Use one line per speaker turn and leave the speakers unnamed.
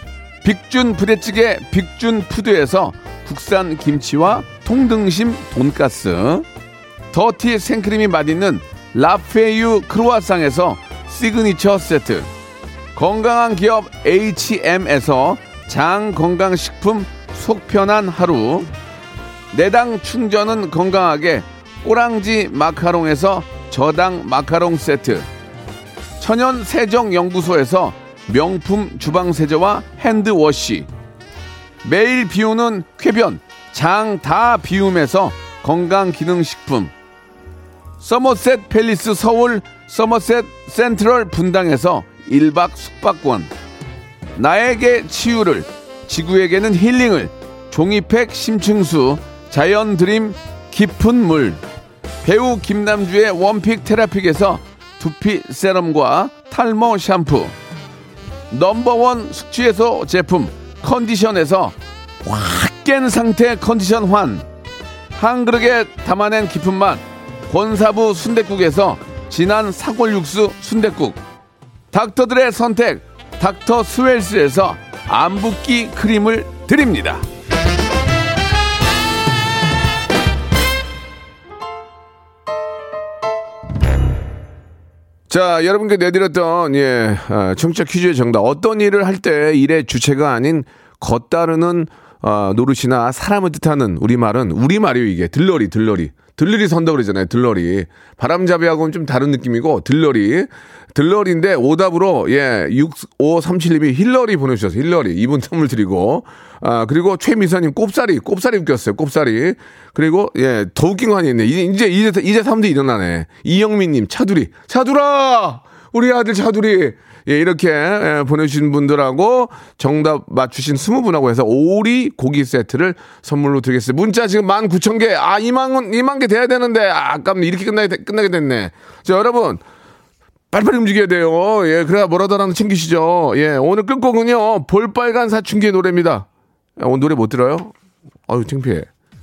빅준 부대찌개 빅준 푸드에서 국산 김치와 통등심 돈가스 더티 생크림이 맛있는 라페유 크로아상에서 시그니처 세트 건강한 기업 HM에서 장 건강식품 속편한 하루 내당 충전은 건강하게 꼬랑지 마카롱에서 저당 마카롱 세트 천연 세정 연구소에서 명품 주방 세제와 핸드워시 매일 비우는 쾌변 장 다 비움에서 건강 기능 식품 서머셋 팰리스 서울 서머셋 센트럴 분당에서 1박 숙박권 나에게 치유를 지구에게는 힐링을 종이팩 심층수 자연 드림 깊은 물 배우 김남주의 원픽 테라픽에서 두피 세럼과 탈모 샴푸 넘버원 숙취해소 제품 컨디션에서 확 깬 상태 컨디션 환 한 그릇에 담아낸 깊은 맛 권사부 순댓국에서 진한 사골육수 순댓국 닥터들의 선택 닥터 스웰스에서 안붓기 크림을 드립니다 자, 여러분께 내드렸던, 예, 아, 청취자 퀴즈의 정답. 어떤 일을 할 때 일의 주체가 아닌 겉다르는 아, 노릇이나 사람을 뜻하는 우리말은 우리말이에요, 이게. 들러리, 들러리. 들러리 선다 그러잖아요, 들러리. 바람잡이하고는 좀 다른 느낌이고, 들러리. 들러리인데, 오답으로, 예, 6537님이 힐러리 보내주셨어요, 힐러리. 이분 선물 드리고. 아, 그리고 최미사님 꼽사리, 꼽사리 웃겼어요, 꼽사리. 그리고, 예, 더 웃긴 거 하나 있네. 이제, 이제, 이제, 이제 사람들이 일어나네. 이영민님, 차두리. 차두라! 우리 아들 차두리. 예, 이렇게 예, 보내주신 분들하고 정답 맞추신 스무 분하고 해서 오리 고기 세트를 선물로 드리겠습니다. 문자 지금 만 구천 개. 아, 이만, 이만 개 돼야 되는데. 아, 아깝네. 이렇게 끝나게, 되- 끝나게 됐네. 자, 여러분. 빨리빨리 움직여야 돼요. 예, 그래야 뭐라도라도 챙기시죠. 예, 오늘 끝곡은요. 볼빨간 사춘기의 노래입니다. 야, 아, 오늘 노래 못 들어요? 아유, 창피해.